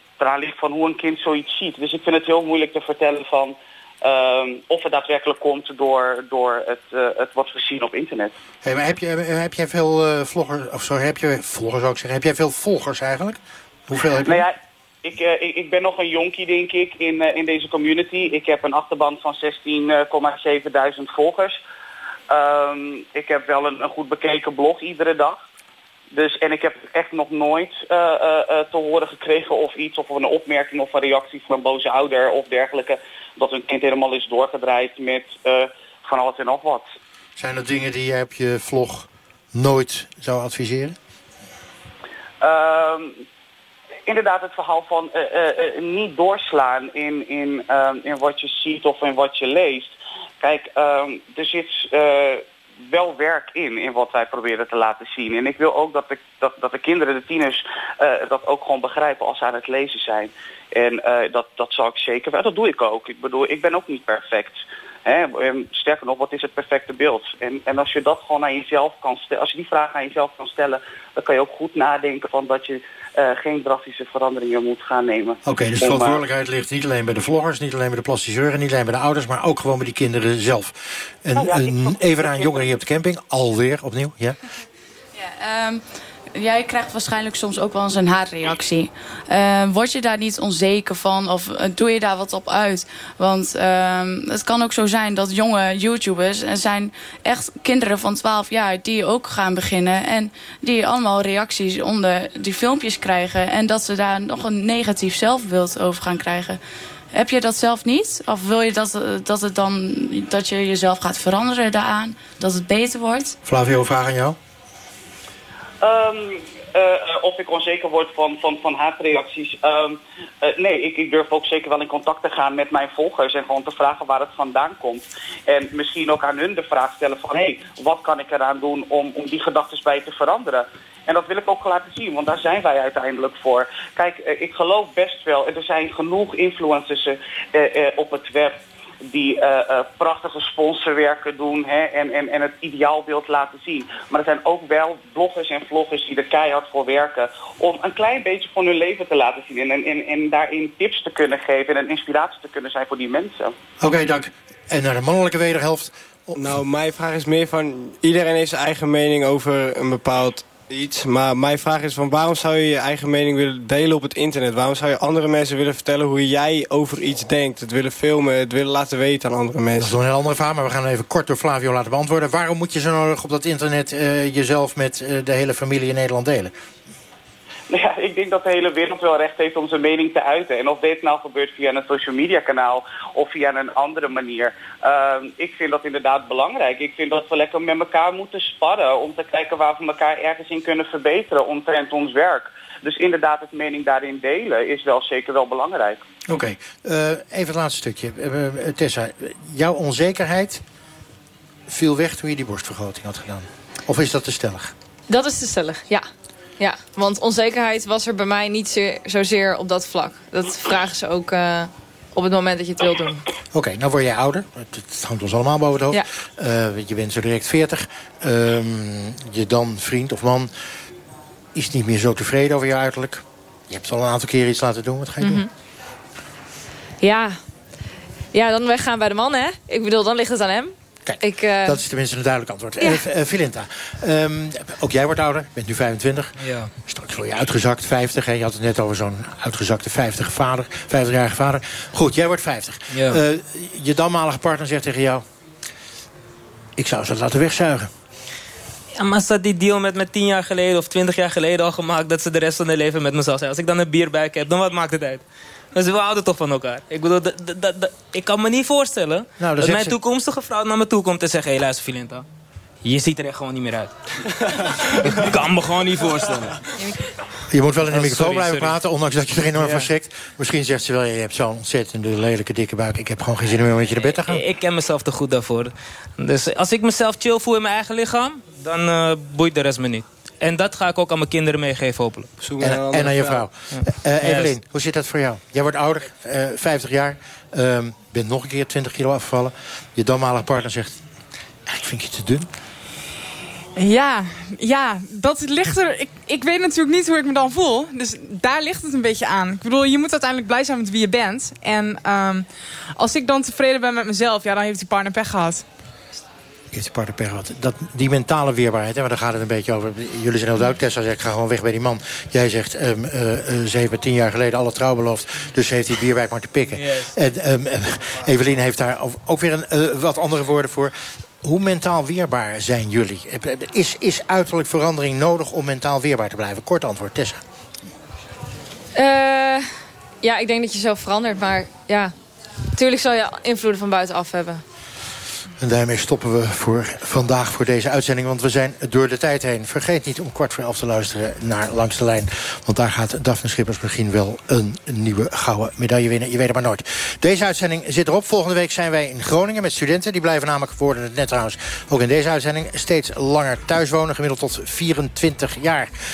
eraan ligt van hoe een kind zoiets ziet. Dus ik vind het heel moeilijk te vertellen van... Ehm, of het daadwerkelijk komt door, door het, uh, het wordt gezien op internet. Hey, maar heb, je, heb jij veel uh, vloggers, of sorry, heb je volgers ook zeggen, heb jij veel volgers eigenlijk? Hoeveel heb je? Nou ja, ik, uh, ik, ik, ben nog een jonkie, denk ik, in, in deze community. Ik heb een achterban van 16,7 volgers. Um, ik heb wel een, een goed bekeken blog iedere dag. Dus, en ik heb echt nog nooit uh, uh, te horen gekregen of iets, of een opmerking of een reactie van een boze ouder of dergelijke, dat hun kind helemaal is doorgedraaid met van alles en nog wat. Zijn er dingen die je op je vlog nooit zou adviseren? Uh, inderdaad het verhaal van niet doorslaan in, in, in wat je ziet of in wat je leest. Kijk, ehm, er zit wel werk in, in wat wij proberen te laten zien. En ik wil ook dat de, dat, dat de kinderen, de tieners, uh, dat ook gewoon begrijpen als ze aan het lezen zijn. En uh, dat, dat zal ik zeker, dat doe ik ook. Ik bedoel, ik ben ook niet perfect. Hè? Sterker nog, wat is het perfecte beeld? En, en als je dat gewoon aan jezelf kan stellen, als je die vraag aan jezelf kan stellen, dan kan je ook goed nadenken van dat je uh, geen drastische veranderingen moet gaan nemen. Oké, okay, dus de verantwoordelijkheid ligt niet alleen bij de vloggers, niet alleen bij de plasticeuren, niet alleen bij de ouders, maar ook gewoon bij die kinderen zelf. En Nou ja, even aan jongeren hier op de camping, alweer opnieuw, ja? Ja, um, jij krijgt waarschijnlijk soms ook wel eens een haatreactie. Uh, word je daar niet onzeker van of uh, doe je daar wat op uit? Want uh, het kan ook zo zijn dat jonge YouTubers... en zijn echt kinderen van 12 jaar die ook gaan beginnen... en die allemaal reacties onder die filmpjes krijgen... en dat ze daar nog een negatief zelfbeeld over gaan krijgen... Heb je dat zelf niet? Of wil je dat, dat, het dan, dat je jezelf gaat veranderen daaraan? Dat het beter wordt? Flavio, vraag aan jou. Um, uh, of ik onzeker word van, van, van haatreacties. Um, uh, nee, ik, ik durf ook zeker wel in contact te gaan met mijn volgers... en gewoon te vragen waar het vandaan komt. En misschien ook aan hun de vraag stellen van... hé, hey, wat kan ik eraan doen om, om die gedachten bij te veranderen? En dat wil ik ook laten zien, want daar zijn wij uiteindelijk voor. Kijk, uh, ik geloof best wel, er zijn genoeg influencers op het web die uh, uh, prachtige sponsorwerken doen hè, en, en, en het ideaalbeeld laten zien. Maar er zijn ook wel bloggers en vloggers die er keihard voor werken... om een klein beetje van hun leven te laten zien... en, en, en daarin tips te kunnen geven en een inspiratie te kunnen zijn voor die mensen. Oké, okay, dank. En naar de mannelijke wederhelft. Nou, mijn vraag is meer van... iedereen heeft zijn eigen mening over een bepaald iets. Maar mijn vraag is van waarom zou je je eigen mening willen delen op het internet? Waarom zou je andere mensen willen vertellen hoe jij over iets denkt? Het willen filmen, het willen laten weten aan andere mensen. Dat is een heel andere vraag, maar we gaan even kort door Flavio laten beantwoorden. Waarom moet je zo nodig op dat internet uh, jezelf met uh, de hele familie in Nederland delen? Nou ja, ik denk dat de hele wereld wel recht heeft om zijn mening te uiten. En of dit nou gebeurt via een social media kanaal of via een andere manier. Uh, ik vind dat inderdaad belangrijk. Ik vind dat we lekker met elkaar moeten sparren om te kijken waar we elkaar ergens in kunnen verbeteren omtrent ons werk. Dus inderdaad het mening daarin delen is wel zeker wel belangrijk. Oké, okay. uh, even het laatste stukje. Uh, Tessa, jouw onzekerheid viel weg toen je die borstvergroting had gedaan. Of is dat te stellig? Dat is te stellig, ja. Ja, want onzekerheid was er bij mij niet zeer, zozeer op dat vlak. Dat vragen ze ook uh, op het moment dat je het wil doen. Oké, okay, nou word jij ouder. Het hangt ons allemaal boven het hoofd. Ja. Uh, je bent zo direct 40. Um, je dan vriend of man is niet meer zo tevreden over je uiterlijk. Je hebt al een aantal keer iets laten doen. Wat ga je mm -hmm. doen? Ja. ja, dan weggaan bij de man, hè? Ik bedoel, dan ligt het aan hem. Kijk, ik, uh... dat is tenminste een duidelijk antwoord. Ja. Uh, Filinta, um, ook jij wordt ouder, bent nu 25. Ja. Straks word je uitgezakt, 50. Hè? Je had het net over zo'n uitgezakte 50 vader, 50-jarige vader. Goed, jij wordt 50. Ja. Uh, je danmalige partner zegt tegen jou... ik zou ze laten wegzuigen. Ja, maar staat die deal met me 10 jaar geleden of 20 jaar geleden al gemaakt... dat ze de rest van hun leven met me zal zijn? Als ik dan een bierbuik heb, dan wat maakt het uit? Dus we houden toch van elkaar. Ik bedoel, ik kan me niet voorstellen nou, dat mijn ze... toekomstige vrouw naar me toe komt en zegt... hé, hey, luister, Filinta. Je ziet er echt gewoon niet meer uit. ik kan me gewoon niet voorstellen. Je moet wel in de microfoon sorry, blijven praten, ondanks dat je er enorm ja. van schrikt. Misschien zegt ze wel, je hebt zo'n ontzettende lelijke dikke buik. Ik heb gewoon geen zin meer om met je naar bed te gaan. Ik, ik ken mezelf te goed daarvoor. Dus als ik mezelf chill voel in mijn eigen lichaam... dan uh, boeit de rest me niet. En dat ga ik ook aan mijn kinderen meegeven, hopelijk. En, en aan je vrouw. Ja. Uh, Evelien, yes. hoe zit dat voor jou? Jij wordt ouder, uh, 50 jaar. Um, bent nog een keer 20 kilo afgevallen. Je dammalige partner zegt... Ik vind je te dun. Ja, ja, dat ligt er. Ik, ik weet natuurlijk niet hoe ik me dan voel. Dus daar ligt het een beetje aan. Ik bedoel, je moet uiteindelijk blij zijn met wie je bent. En um, als ik dan tevreden ben met mezelf, ja, dan heeft die partner pech gehad. Heeft die partner pech gehad. Dat, die mentale weerbaarheid, hè, maar daar gaat het een beetje over. Jullie zijn heel duidelijk. Tessa zegt, ik ga gewoon weg bij die man. Jij zegt, um, uh, ze heeft me tien jaar geleden alle trouw beloofd. Dus ze heeft die bierwijk maar te pikken. Yes. En um, Evelien heeft daar ook weer een, uh, wat andere woorden voor. Hoe mentaal weerbaar zijn jullie? Is, is uiterlijk verandering nodig om mentaal weerbaar te blijven? Kort antwoord, Tessa. Uh, ja, ik denk dat je zo verandert. Maar ja, natuurlijk zal je invloeden van buitenaf hebben. En daarmee stoppen we voor vandaag voor deze uitzending. Want we zijn door de tijd heen. Vergeet niet om kwart voor elf te luisteren naar Langs de Lijn. Want daar gaat Daphne Schippers misschien wel een nieuwe gouden medaille winnen. Je weet het maar nooit. Deze uitzending zit erop. Volgende week zijn wij in Groningen met studenten. Die blijven namelijk, worden het net trouwens, ook in deze uitzending... steeds langer thuis wonen, gemiddeld tot 24 jaar